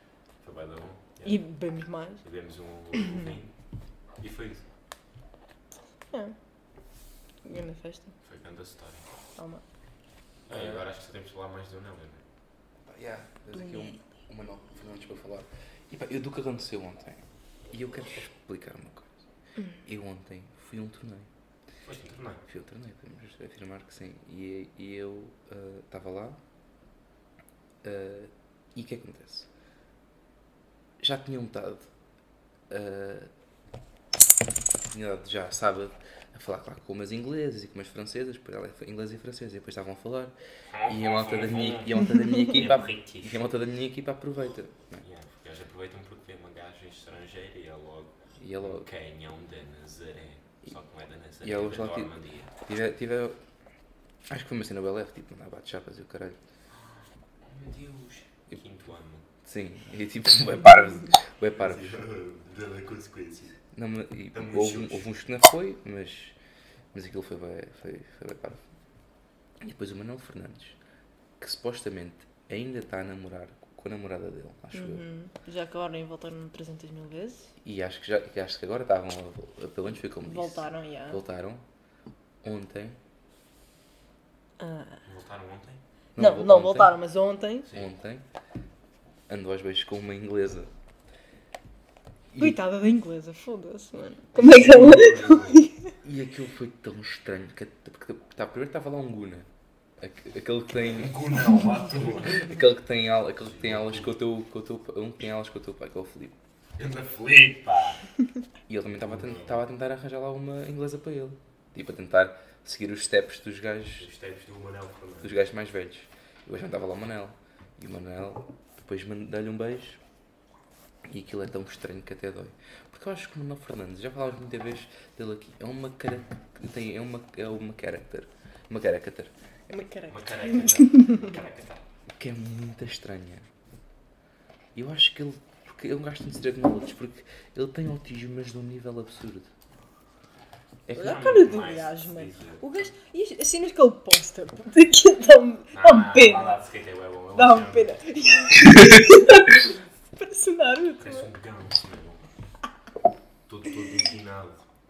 Foi bem da bom. E bebemos mais. Tivemos um um Uhum. vinho. E foi isso. É. Grande festa. Foi grande a história. Toma. Ah, e agora acho que só temos de falar mais de um não, né? Ah, Yeah, tens aqui um, uma nova antes para falar. E pá, eu do que aconteceu ontem. E eu quero explicar uma Hum. coisa. Eu ontem fui a um torneio. Mas não tornei. Fui a um torneio, podemos afirmar que sim. E, e eu ah, estava lá. Ah, e o que é que acontece? Já tinha metade. ah, tinha dado já sábado a falar claro, com umas inglesas e com umas francesas, porque ela é inglesa e francesa, e depois estavam a falar. E a malta da minha, e a malta da minha equipa E a malta da minha equipa aproveita. né? Yeah, porque eles aproveitam porque vem uma gaja estrangeira e é logo E é logo. canhão da Nazaré. Só que não é da Nazaré, E é eles da lá, tipo- Normandia. Tive, tive- acho que foi uma cena BLF, tipo, mandar bate chapas e o caralho. Oh meu Deus. Quinto ano. Sim, e tipo, é parvos. É parvos. Dela consequência. Não, mas- e É muito houve, um- justo. houve uns que não foi, mas, mas aquilo foi bem, foi, foi bem parvo. E depois o Manuel Fernandes, que supostamente ainda está a namorar com a namorada dele, acho eu. Uhum. Já acabaram e voltaram 300 mil vezes. E acho que, já, que acho que agora estavam, a vol- pelo menos foi como disse. Voltaram, já. Voltaram. Ontem. Ah. Voltaram ontem? Não, vol- não, ontem. voltaram, mas ontem. ontem andou aos beijos com uma inglesa. E- Coitada da inglesa, foda-se, mano. Como é que ela. E aquilo foi tão estranho. Que, porque, tá, primeiro estava lá um Guna. Aque- Aquele que É tem. Não, à toa. Aquele que tem, al- aquele que tem aulas com o teu, com o teu pa- Um que tem aulas com o teu pai, que é o Filipe. Anda flipa. E ele também estava a, ten- estava a tentar arranjar lá uma inglesa para ele. Tipo, a tentar seguir os steps dos gajos, Os tapes do Manel dos Fernandes. gajos mais velhos. E hoje estava lá o Manel. E o Manel depois man- dá-lhe um beijo. E aquilo é tão estranho que até dói. Porque eu acho que o Manuel Fernandes, já falámos muitas vezes dele aqui, é uma cara, tem, é uma, é uma character. Uma character. Mas caraca. Uma careca. tá? Uma careca. tá? que é muito estranha. Eu acho que ele. Porque é um gajo de diagnósticos, porque ele tem autismo, mas de um nível absurdo. É que Olha a Não, cara do mais gajo, se mano. dizer. O gajo. E as- as cenas que ele posta, puta, que dá-me dá-me Ah, lá pena. de skate é bué bom. Dá-me Ele pena. Parece um Naruto, Parece mano. um ganso, meu. alucinado.